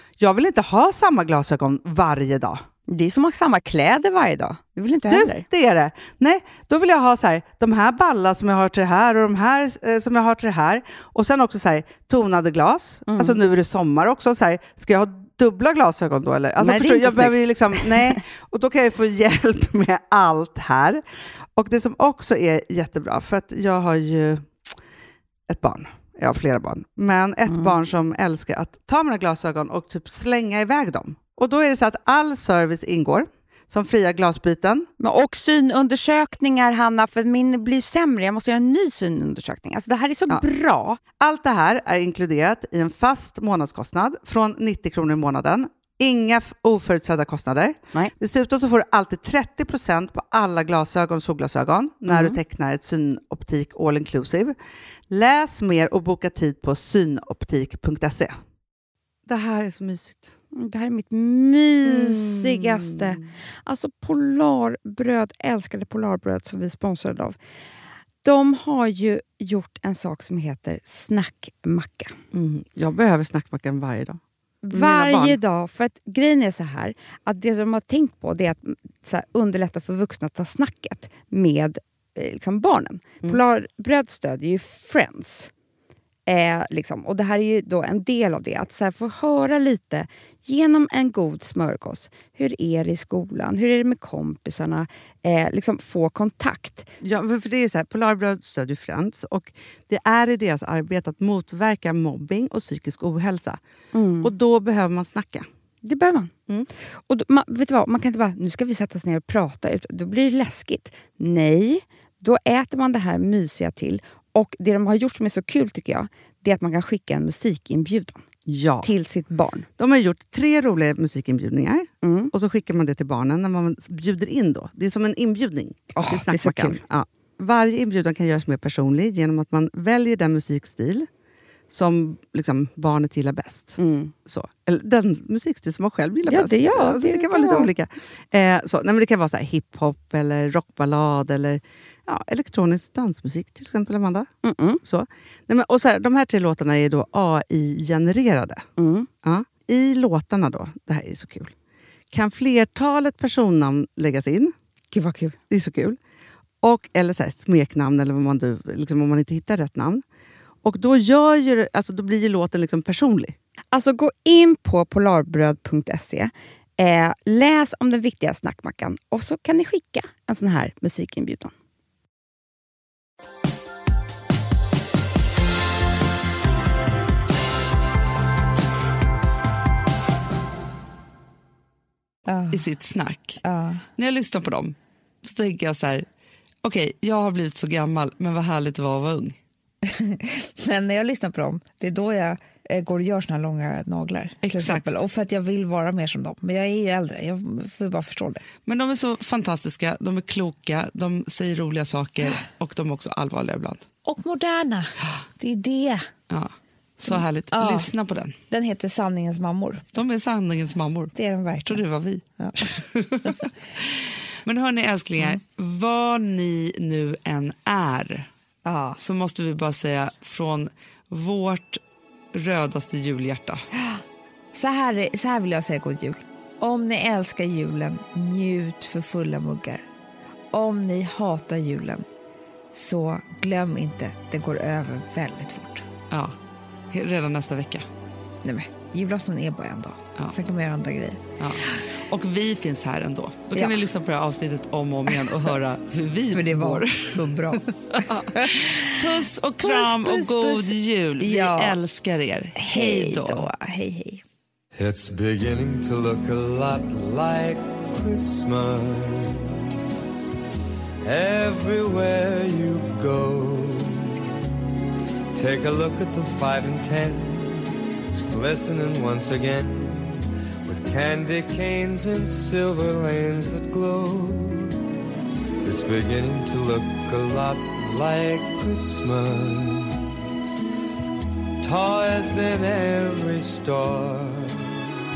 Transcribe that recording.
Jag vill inte ha samma glasögon varje dag. Det är som att ha samma kläder varje dag. Det vill inte jag Du, heller. det är det. Nej, då vill jag ha så här, de här balla som jag har till det här och de här eh, som jag har till det här. Och sen också så här, tonade glas. Mm. Alltså nu är det sommar också. Så här, ska jag ha dubbla glasögon då eller? Alltså, Nej, det är förstår du, inte jag behöver ju liksom, nej. Och då kan jag ju få hjälp med allt här. Och det som också är jättebra, för att jag har ju ett barn. Jag har flera barn. Men ett Mm. barn som älskar att ta mina glasögon och typ slänga iväg dem. Och då är det så att all service ingår, som fria glasbyten. Men och synundersökningar, Hanna, för min blir sämre. Jag måste göra en ny synundersökning. Alltså, det här är så Ja. bra. Allt det här är inkluderat i en fast månadskostnad från 90 kronor i månaden. Inga f- oförutsedda kostnader. Nej. Dessutom så får du alltid 30 på alla glasögon och solglasögon när du tecknar ett synoptik all inclusive. Läs mer och boka tid på synoptik.se. Det här är så mysigt. Mm, Det här är mitt mysigaste. Alltså Polarbröd, älskade Polarbröd som vi är sponsrade av. De har ju gjort en sak som heter snackmacka. Mm. Jag behöver snackmackan varje dag. Varje barn. dag. För att grejen är så här, att det de har tänkt på det är att så här, underlätta för vuxna att ta snacket med eh, liksom, barnen. Polarbröd stödjer ju Friends. Eh, liksom. Och det här är ju då en del av det. Att så här, få höra lite genom en god smörgås. Hur är det i skolan? Hur är det med kompisarna? Eh, liksom få kontakt. Ja, men för det är så här, Polarbröd stödjer Friends och det är i deras arbete att motverka mobbing och psykisk ohälsa. Och då behöver man snacka. Det behöver man. Mm. Och då, man, vet du vad? man kan inte bara, nu ska vi sätta oss ner och prata, ut. då blir det läskigt. Nej, då äter man det här mysiga till. Och det de har gjort som är så kul tycker jag, det är att man kan skicka en musikinbjudan Ja. till sitt barn. De har gjort tre roliga musikinbjudningar Mm. och så skickar man det till barnen när man bjuder in. då. Det är som en inbjudning. Åh, till det är så snackmackan. kul. Ja. Varje inbjudan kan göras mer personlig genom att man väljer den musikstil som liksom, barnet gillar bäst. Så. Eller den musikstil som man själv gillar Mm. Ja, bäst. det- ja, alltså, det, det kan vara kan lite vara. olika. Eh, så. Nej, men det kan vara så här hiphop, eller rockballad eller ja, elektronisk dansmusik till exempel, Amanda. Så. Nej, men, och så här, de här tre låtarna är då AI-genererade. Mm. Ja. I låtarna då, det här är så kul, kan flertalet personnamn läggas in. Gud vad kul. Det är så kul. Och, eller så här, smeknamn, eller vad man, nu- liksom, om man inte hittar rätt namn. Och då, gör ju, det- alltså, då blir ju låten liksom personlig. Alltså gå in på polarbröd.se, eh, läs om den viktiga snackmackan och så kan ni skicka en sån här musikinbjudan. i sitt snack. Ja. När jag lyssnar på dem så tänker jag så här, okej, jag har blivit så gammal, men vad härligt det var att vara ung. Men när jag lyssnar på dem, det är då jag eh, går och gör såna långa naglar. till Exakt. exempel. Och för att jag vill vara mer som dem. Men jag är ju äldre, jag får bara förstå det. Men de är så fantastiska, de är kloka, de säger roliga saker och de är också allvarliga ibland. Och moderna, det är det. Ja, så härligt. Ja. Lyssna på den. Den heter Sanningens mammor. De är sanningens mammor. Det är den tror verkligen. du var vi. Men hörni älsklingar, Mm. var ni nu än är Ja. så måste vi bara säga från vårt rödaste julhjärta. Så här, så här vill jag säga god jul. Om ni älskar julen, njut för fulla muggar. Om ni hatar julen, så glöm inte, den går över väldigt fort. Ja, redan nästa vecka. Nej men, julafton är bara en dag. Ja. Sen kan man göra andra grejer. Ja. Och vi finns här ändå. Då kan Ja. ni lyssna på det här avsnittet om och om igen och höra hur vi För det mår. var så bra. Puss och kram Puss, puss, och god puss. jul. Vi Ja. älskar er. Hej då. Hej, hej. It's beginning to look a lot like Christmas everywhere you go. Take a look at the five and ten, it's glistening once again with candy canes and silver lanes that glow. It's beginning to look a lot like Christmas toys in every store.